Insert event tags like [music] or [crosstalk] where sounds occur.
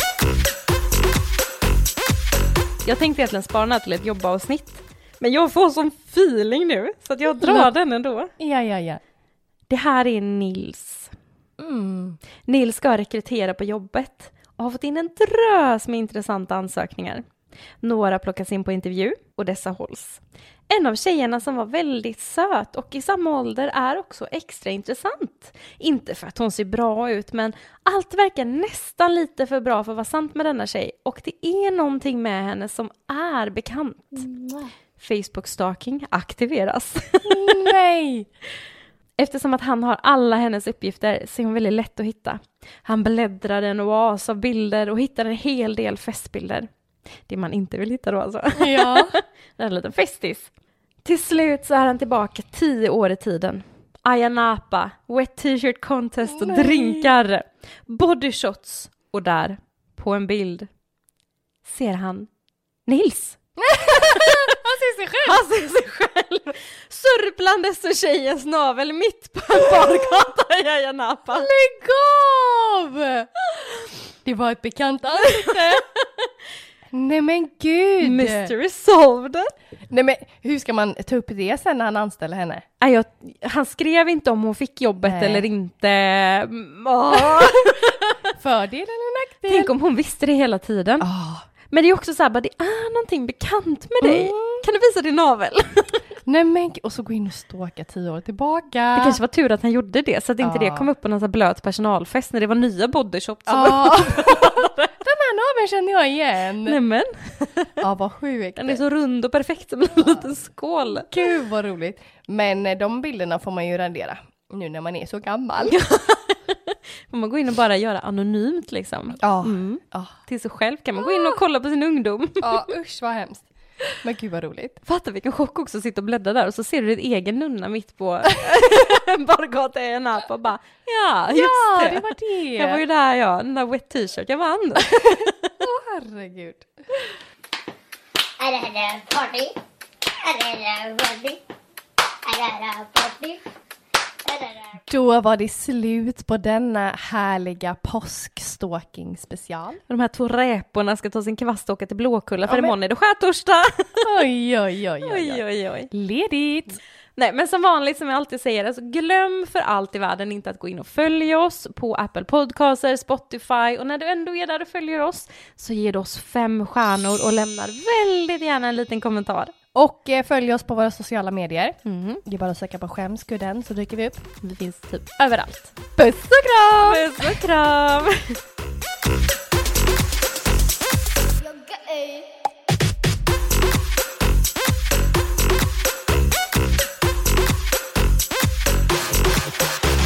Jag tänkte egentligen spara här till ett jobbavsnitt. Men jag får sån feeling nu så att jag drar den ändå. Ja, ja, ja. Det här är Nils. Mm. Nils ska rekrytera på jobbet och har fått in en drös med intressanta ansökningar. Några plockas in på intervju och dessa hålls. En av tjejerna som var väldigt söt och i samma ålder är också extra intressant. Inte för att hon ser bra ut, men allt verkar nästan lite för bra för att vara sant med denna tjej och det är någonting med henne som är bekant. Facebook-stalking aktiveras. Nej! [laughs] Eftersom att han har alla hennes uppgifter så är hon väldigt lätt att hitta. Han bläddrar en oas av bilder och hittar en hel del festbilder. Det man inte vill hitta då alltså. Ja. Det [laughs] är en liten festis. Till slut så är han tillbaka tio år i tiden. Ayia Napa, wet t-shirt contest och Nej. drinkar. Bodyshots. Och där, på en bild, ser han Nils. [laughs] Ser sig själv! Han ser sig själv sörplandes ur tjejens navel mitt på en bargata i Ayia Napa. Lägg av! Det var ett bekant ansikte. [laughs] Nej men gud! Mystery solved. Nej men hur ska man ta upp det sen när han anställer henne? Nej, jag, han skrev inte om hon fick jobbet Nej. eller inte. Mm. [laughs] Fördel eller nackdel? Tänk om hon visste det hela tiden. Ah. Men det är också så här, bara, det är någonting bekant med dig. Mm. Kan du visa din navel? [laughs] Nej men och så gå in och ståka tio år tillbaka. Det kanske var tur att han gjorde det, så att inte Ja. det kom upp på någon sån här blöt personalfest när det var nya bodyshops. Ja. [laughs] Den här naveln känner jag igen. Nej men, Ja vad sjukt. den är så rund och perfekt som en liten skål. Gud vad roligt. Men eh, de bilderna får man ju radera nu när man är så gammal. [laughs] Får man gå in och bara göra anonymt liksom. Ja. Mm. Ja. Till sig själv kan man gå in och kolla på sin ungdom. Ja usch vad hemskt. Men gud vad roligt. Fatta vilken chock också att sitta och bläddra där och så ser du din egen nunna mitt på [laughs] en bargata i en app och bara ja, just Ja det. det var det. Jag var ju där ja, den där wet t-shirt, jag vann. [laughs] Åh [laughs] herregud. Är det här party? Är det här party? Är det här party? Då var det slut på denna härliga påskstalking special. De här två räporna ska ta sin kvast och åka till Blåkulla för Ja, men- imorgon är det skärtorsdag. Oj, oj, oj, oj, oj, oj. Ledigt! Nej, men som vanligt som jag alltid säger, alltså glöm för allt i världen inte att gå in och följa oss på Apple Podcaster, Spotify och när du ändå är där och följer oss så ger du oss fem stjärnor och lämnar väldigt gärna en liten kommentar. Och eh, följ oss på våra sociala medier. Mm. Det är bara att söka på Skämskudden så dyker vi upp. Vi finns typ överallt. Puss och kram! Puss och kram!